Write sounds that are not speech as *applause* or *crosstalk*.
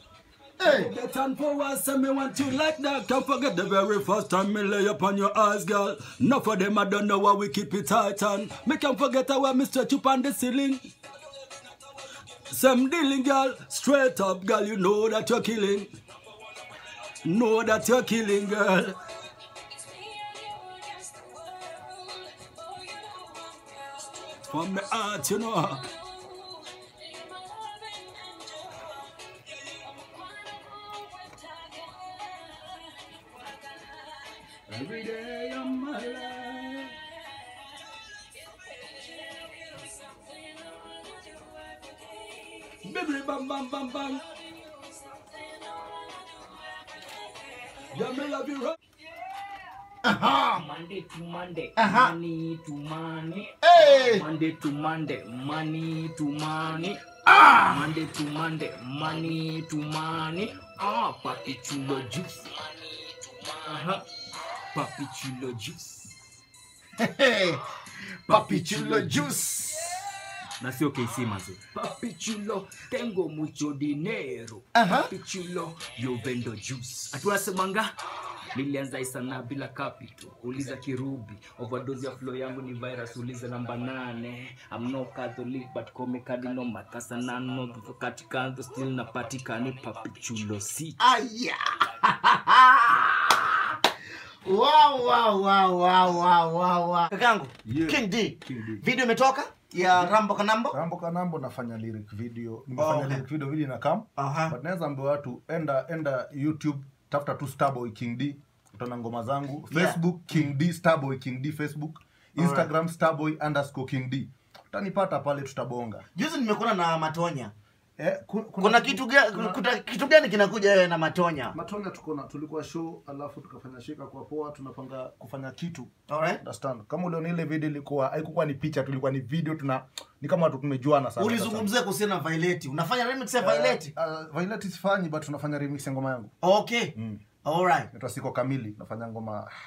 hey. Get on for us, and me want you like that. Can't forget the very first time me lay upon your eyes, girl. Enough of them, I don't know why we keep it tight on. Me can't forget how me stretch up on the ceiling. Some dealing, girl. Straight up, girl, you know that you're killing. Know that you're killing, girl. From the heart, ah, you know. Every day of my life. Bibbidi bam bam bam bam. Yeah, me love you right. Monday to Monday, Aha. money to money. Hey. Monday to Monday, money to money. Ah. Monday to Monday, money to money. Ah, papi chulo juice. Uh-huh. Papi chulo juice. Hey. papi chulo juice na sio kc maze Papi chulo, tengo mucho dinero. Aha. Papi chulo, yo vendo juice. Atunasemanga nilianza isana bila capital uliza kirubi overdose ya flow yangu ni virus uliza namba nane I'm no catholic but come me cardinal makasa nano katikando still napatikani papi chulo si aya *laughs* wow wow wow wow wow wow wow kakangu Yeah. king d King D. video imetoka ya rambo kanambo? Rambo kanambo nafanya lyric video. Nimefanya Oh, okay. lyric video video inakam -huh. but naweza ambia watu enda enda youtube tafuta tu starboy king d. Utaona ngoma zangu. Yeah. facebook king d starboy king d facebook. Instagram starboy underscore king d. Utanipata pale tutabonga. Juzi nimekuona na matonya eh, ku- kuna kitu gani kuna kitu gani kinakuja wewe na matonya? Matonya tuko na tulikuwa show alafu tukafanya shika kwa poa tunapanga kufanya kitu. Alright understand? Kama uliona ile video ilikuwa haikuwa ni picha tulikuwa ni video tuna ni kama watu tumejuana sana. Ulizungumzia kuhusiana na Violet. Unafanya remix ya Violet? uh, Violet sifanyi but tunafanya remix ya ngoma yangu. Okay. Mm. alright Ndio siko kamili. Nafanya ngoma